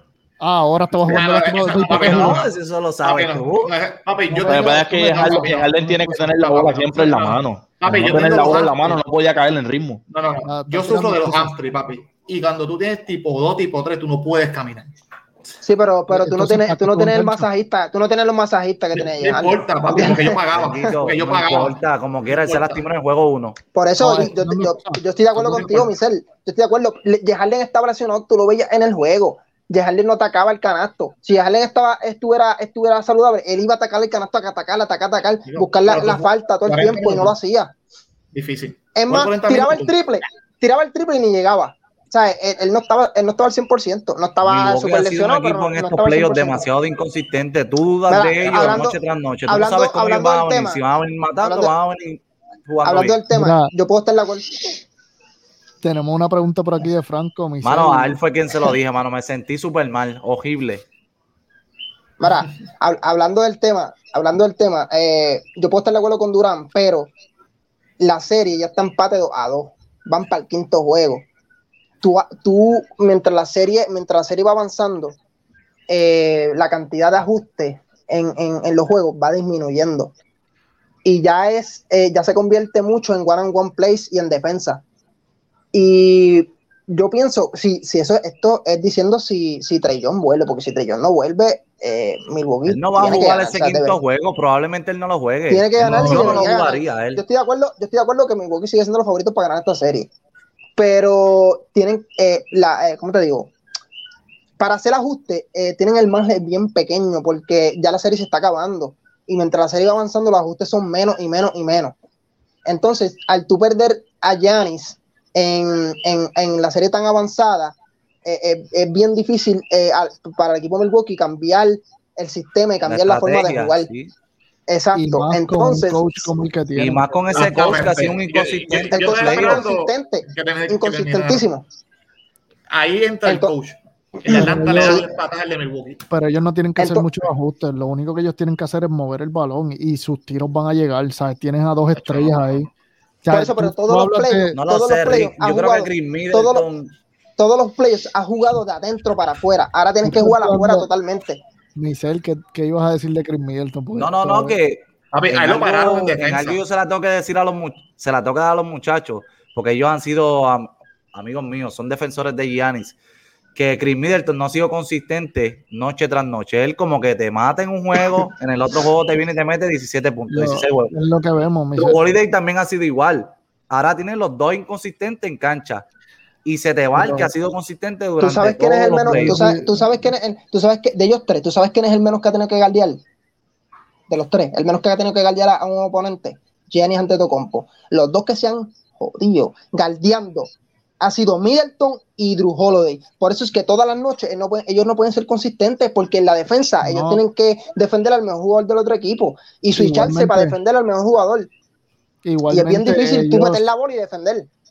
Ah, ahora estamos jugando la no, eso lo sabes tú. Papi, yo tengo, es que Harden tiene que tener la bola siempre en la mano. Papi, yo tener la bola en la mano no podía caer en ritmo. No, no, no. Ah, yo sufro de los hamstrings, papi. Y cuando tú tienes tipo 2, tipo 3, tú no puedes caminar. Sí, pero, pero tú no tienes, tú no tienes el masajista, tú no tienes los masajistas que tenés No importa, papi, porque yo pagaba. Porque yo pagaba. No importa, como quiera, él se lastimó en el juego 1. Por eso, yo, yo, yo, estoy de acuerdo contigo, Michelle. Yo estoy de acuerdo. Harden estaba lesionado, tú lo veías en el juego. Harden no atacaba el canasto. Si Harden estaba, estuviera, estuviera saludable, él iba a atacar el canasto, a atacar, atacar, atacar, buscar la, la falta todo el tiempo y no lo hacía. Difícil. Es más, tiraba el triple, tiraba el triple y ni llegaba. O sea, él, no estaba, él no estaba al 100%, no estaba súper lesionado. Pero en estos playoffs demasiado inconsistente. Tú dudas de ellos noche tras noche. Tú no sabes cómo van a venir. Si van a venir matando, van a venir jugando. Hablando del tema, yo puedo estar de acuerdo. Tenemos una pregunta por aquí de Franco. Mano, a él fue quien se lo dije, mano. Me sentí súper mal, horrible. Mira, hablando del tema, hablando del tema, eh, yo puedo estar de acuerdo con Durán, pero la serie ya está empate a dos. Van para el quinto juego tú, mientras la serie, mientras la serie va avanzando, eh, la cantidad de ajustes en, los juegos va disminuyendo. Y ya es, eh, ya se convierte mucho en one on one place y en defensa. Y yo pienso, si, si eso, esto es diciendo si, si Trellón vuelve, porque si Trellón no vuelve, eh, Milwaukee. Él no va a jugar ese quinto juego, probablemente él no lo juegue. Tiene que ganar. No, no, lo jugaría él. Yo estoy de acuerdo, yo estoy de acuerdo que Milwaukee sigue siendo los favoritos para ganar esta serie pero tienen, eh, la, eh, ¿cómo te digo? Para hacer ajuste, eh, tienen el margen bien pequeño porque ya la serie se está acabando y mientras la serie va avanzando, los ajustes son menos y menos y menos. Entonces, al tú perder a Yanis en, la serie tan avanzada, es bien difícil para el equipo de Milwaukee cambiar el sistema y cambiar la, forma de jugar. Exacto. Entonces, y más con ese coach que ha sido un inconsistente. El coach inconsistente, inconsistentísimo. Ahí entra el coach. El Atlanta le da el de Milwaukee. Pero ellos no tienen que hacer muchos ajustes. Lo único que ellos tienen que hacer es mover el balón y sus tiros van a llegar. ¿sabes? Tienes a dos estrellas ahí. Por eso, pero todos los players, no todos sé, los players Yo creo que Chris Middleton... todos, los, todos los players ha jugado de adentro para afuera. Ahora tienes que jugar afuera totalmente. Michelle, ¿qué, ¿qué, ibas a decir de Chris Middleton? no, no, no, que. A ver, ahí lo pararon en, en algo yo se la tengo que decir a los se la tengo que dar a los muchachos, porque ellos han sido amigos míos, son defensores de Giannis. Que Chris Middleton no ha sido consistente noche tras noche. Él como que te mata en un juego, en el otro juego te viene y te mete 17 puntos, lo, 16 Es lo que vemos. Holiday también ha sido igual. Ahora tienen los dos inconsistentes en cancha y se te va el que ha sido consistente durante ¿Tú sabes quién es el menos? ¿tú sabes, tú sabes, quién es tú sabes que de ellos tres, ¿tú sabes quién es el menos que ha tenido que guardiar? De los tres, el menos que ha tenido que guardiar a, un oponente, Giannis Antetokounmpo. Los dos que se han jodido, guardiando, ha sido Middleton y Drew Holiday. Por eso es que todas las noches ellos no pueden ser consistentes porque en la defensa ellos tienen que defender al mejor jugador del otro equipo y switcharse para defender al mejor jugador. y es bien difícil tú meter la bola y defender